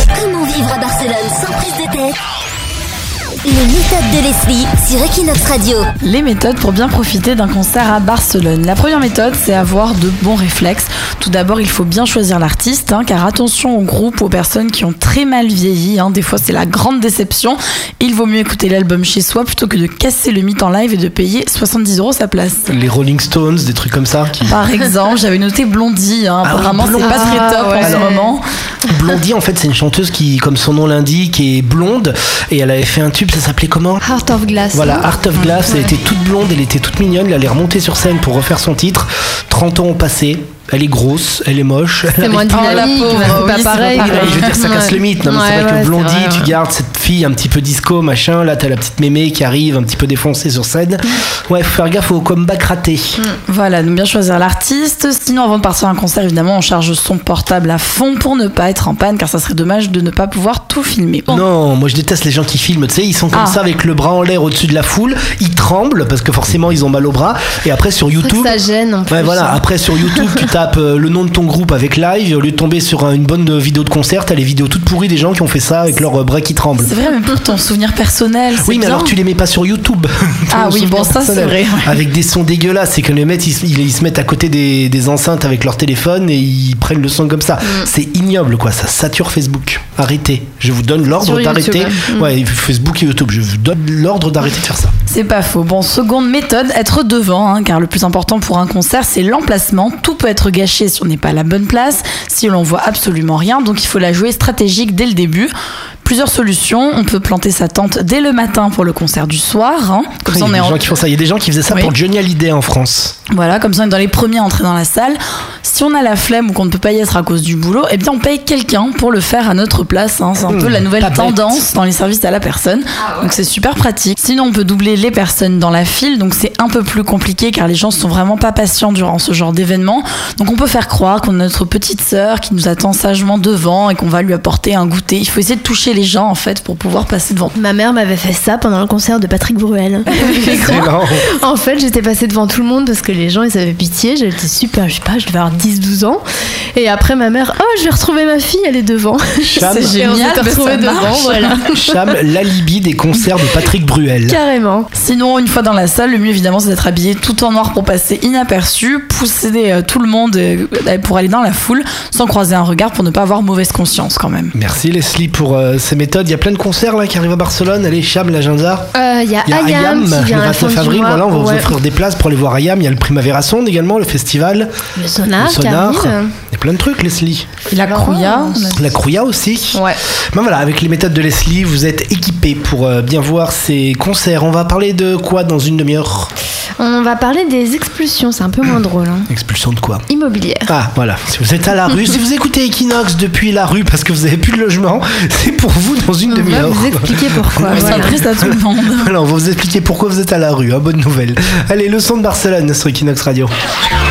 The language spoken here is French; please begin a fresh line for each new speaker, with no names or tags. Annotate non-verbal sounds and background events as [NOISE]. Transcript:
Comment vivre à Barcelone sans prise de tête Les méthodes de Leslie sur Equinox Radio.
Les méthodes pour bien profiter d'un concert à Barcelone. La première méthode, c'est avoir de bons réflexes. Tout d'abord, il faut bien choisir l'artiste, hein, car attention au groupe, aux personnes qui ont très mal vieilli. hein. Des fois, c'est la grande déception. Il vaut mieux écouter l'album chez soi plutôt que de casser le mythe en live et de payer 70 euros sa place.
Les Rolling Stones, des trucs comme ça.
[LAUGHS]
Qui... [LAUGHS]
Par exemple, j'avais noté Blondie.
Ah
hein.
oui,
Apparemment, c'est pas très top en ce
ouais.
moment.
Blondie, en fait, c'est une chanteuse qui, comme son nom l'indique, est blonde. Et elle avait fait un tube, ça s'appelait comment
Heart of Glass. hein.
Voilà, Art of Glass, elle était toute blonde, elle était toute mignonne, elle allait remonter sur scène pour refaire son titre. 30 ans ont passé, elle est grosse, elle est moche.
C'est moins
Oh, la
dynamique,
pauvre,
mais c'est
oui,
pas
c'est pas
pareil.
pareil.
Et là, [LAUGHS] je veux dire, ça casse le mythe. Non, mais c'est
Ouais,
vrai
ouais,
que
c'est
Blondie,
vrai,
tu
ouais.
gardes cette fille un petit peu disco, machin. Là, t'as la petite mémé qui arrive un petit peu défoncée sur scène.
Mm.
Ouais, faut faire gaffe au comeback raté.
Voilà, donc bien choisir l'artiste. Sinon, avant de partir à un concert, évidemment, on charge son portable à fond pour ne pas être en panne, car ça serait dommage de ne pas pouvoir tout filmer. Bon.
Non, moi je déteste les gens qui filment, tu sais, ils sont comme
Ah.
ça avec le bras en l'air au-dessus de la foule, ils tremblent parce que forcément ils ont mal au bras et après sur
C'est vrai que
YouTube
Ça gêne en plus.
Ouais, voilà. Après, sur YouTube,
[LAUGHS]
tu tapes euh, le nom de ton groupe avec live. Au lieu de tomber sur euh, une bonne euh, vidéo de concert, t'as les vidéos toutes pourries des gens qui ont fait ça avec leur euh, bras qui tremble.
C'est vrai, même pour ton souvenir personnel. c'est
Oui, mais
bien.
alors tu les mets pas sur YouTube. [LAUGHS]
Ah
Ton
oui,
souvenir
bon, ça, c'est
personnel.
vrai, ouais.
Avec des sons dégueulasses. C'est que les mecs, ils, se- ils- ils se mettent à côté des, des enceintes avec leur téléphone et ils prennent le son comme
Mm.
ça. C'est ignoble, quoi. Ça sature Facebook. Arrêtez. Je vous donne l'ordre
Sur YouTube,
d'arrêter.
Mm.
Ouais, Facebook et YouTube. Je vous donne l'ordre d'arrêter de faire ça.
C'est pas faux. Bon, seconde méthode, être devant, hein, car le plus important pour un concert, c'est l'emplacement. Tout peut être gâché si on n'est pas à la bonne place, si l'on voit absolument rien, donc il faut la jouer stratégique dès le début. Plusieurs solutions, on peut planter sa tente dès le matin pour le concert du soir, hein. comme
Il y
ça
a
on
des
est en-
gens qui font ça. Il y a des gens qui faisaient ça
Oui.
pour Johnny Hallyday en France.
[LAUGHS] Voilà, comme ça on est dans les premiers à entrer dans la salle. Si on a la flemme ou qu'on ne peut pas y être à cause du boulot, eh bien on paye quelqu'un pour le faire à notre place. hein. C'est un peu la
pas
nouvelle
bête.
tendance dans les services à la personne. Donc c'est super pratique. Sinon on peut doubler les personnes dans la file, donc c'est un peu plus compliqué car les gens sont vraiment pas patients durant ce genre d'événement. Donc on peut faire croire qu'on a notre petite sœur qui nous attend sagement devant et qu'on va lui apporter un goûter. Il faut essayer de toucher les gens en fait pour pouvoir passer devant.
Ma mère m'avait fait ça pendant le concert de Patrick [LAUGHS] Bruel.
marrant.
en fait, j'étais passée devant tout le monde parce que les gens, ils avaient pitié. J'étais super, je sais pas, je devais avoir 10-12 ans. Et après, ma mère, oh, je vais retrouver ma fille, elle est devant. [LAUGHS]
Cham.
C'est
Et on
génial,
s'est
mais ça
retrouvés devant,
marche.
voilà.
Cham, l'alibi des concerts de Patrick Bruel.
[LAUGHS] Carrément.
Sinon, une fois dans la salle, le mieux évidemment, c'est d'être habillé tout en noir pour passer inaperçu, pousser euh, tout le monde euh, pour aller dans la foule, sans croiser un regard pour ne pas avoir mauvaise conscience quand même.
Merci Leslie pour euh, ces méthodes. Il y a plein de concerts là qui arrivent à Barcelone. Allez, Cham, l'agenda.
Il Euh, y a
Il y a
Ayam,
Ayam
qui
le
vient à la fin
29
du
avril.
mois.
Voilà, on va vous
Ouais.
offrir des places pour aller voir Ayam. Il y a le Primavera Sound également, le festival.
Le sonar,
le sonar.
qui arrive.
Il y a plein de trucs, Leslie.
Et la
Florence.
Crouya
La Crouya aussi.
Ouais.
Ben voilà, avec les méthodes de Leslie, vous êtes équipés pour euh, bien voir ces concerts. On va parler de quoi dans une demi-heure
On va parler des expulsions, c'est un peu moins drôle. hein.
Expulsion de quoi
Immobilière.
Ah voilà, si vous êtes à la
[LAUGHS]
rue, si vous écoutez Equinox depuis la rue parce que vous n'avez plus de logement, [LAUGHS] c'est pour vous dans une
On va
demi-heure. [LAUGHS]
vous expliquer
[LAUGHS]
pourquoi.
Ça
Ah, voilà.
triste à tout le monde.
Alors, on va vous expliquer pourquoi vous êtes à la rue, hein, bonne nouvelle. Allez, le son de Barcelone sur Equinox Radio.